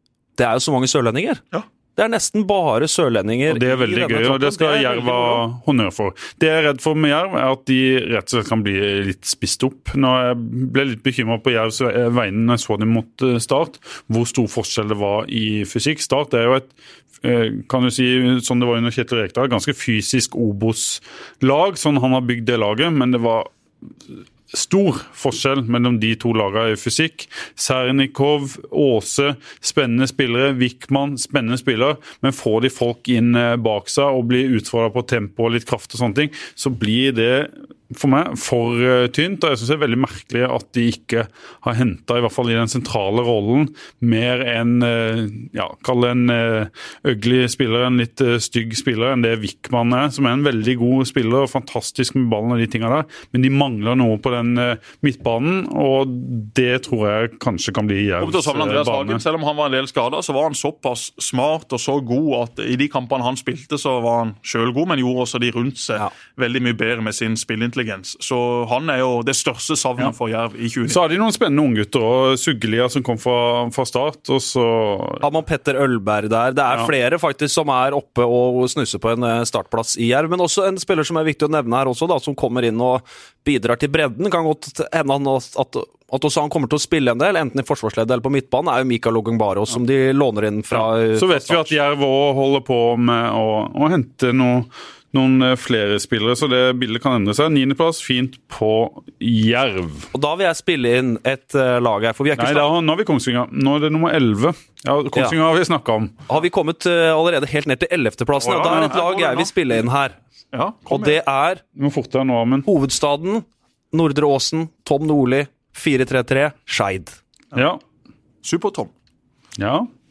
det er jo så mange sørlendinger. Ja. Det er nesten bare sørlendinger. Og Det er veldig gøy, og det skal det Jerv ha honnør for. Det jeg er redd for med Jerv, er at de rett og slett kan bli litt spist opp. Når jeg ble litt bekymra på Jervs vegne når jeg så dem mot eh, Start, hvor stor forskjell det var i fysikk. Start er jo et eh, kan du si, sånn det var under Kjetil Rekdal, ganske fysisk Obos-lag. Sånn han har bygd det laget, men det var stor forskjell mellom de to lagene i fysikk. Sernikov, Åse, spennende spillere. Wickman, spennende spiller. Men får de folk inn eh, bak seg og blir utfordra på tempo og litt kraft og sånne ting, så blir det for meg for eh, tynt. Og jeg syns det er veldig merkelig at de ikke har henta, i hvert fall i den sentrale rollen, mer enn eh, ja, kall det en eh, ugly spiller, en litt stygg spiller, enn det Wickman er, som er en veldig god spiller og fantastisk med ballen og de tinga der. Men de mangler noe på den midtbanen, og det tror jeg kanskje kan bli Jervs bane. Hagen. Selv om han var en del skada, så var han såpass smart og så god at i de kampene han spilte, så var han sjøl god, men gjorde også de rundt seg Ja. veldig mye bedre med sin spilleintelligens. Så han er jo det største savnet Ja. for Jerv i 2019. Så har de noen spennende unggutter og Suggelia som kom fra, fra start, og så Har man Petter Ølberg der. Det er Ja. flere faktisk som er oppe og snusser på en eh, startplass i Jerv. Men også en spiller som er viktig å nevne her også, da, som kommer inn og bidrar til bredden. Kan godt hende han at, at også han kommer til å spille en del, enten i forsvarsleddet eller på midtbanen, er jo Mikael Ogunbaro, som de låner inn fra Så vet vi at Jerv òg holder på med å, å hente noe, noen eh, flere spillere, så det bildet kan endre seg. Niendeplass, fint på Jerv. Og da vil jeg spille inn et eh, lag her, for vi er ikke Nei, da, nå har vi Kongsvinger. Nå er det nummer 11. Ja, Kongsvinger har vi snakka om. Har vi kommet eh, allerede helt ned til 11.-plassen? Oh, ja, da er det et lag jeg vil spille inn her. Ja, kom Og det er fortere nå, hovedstaden, Nordre Åsen, Tom Nordli, 4-3-3, Skeid. Ja. Super-Tom. ja.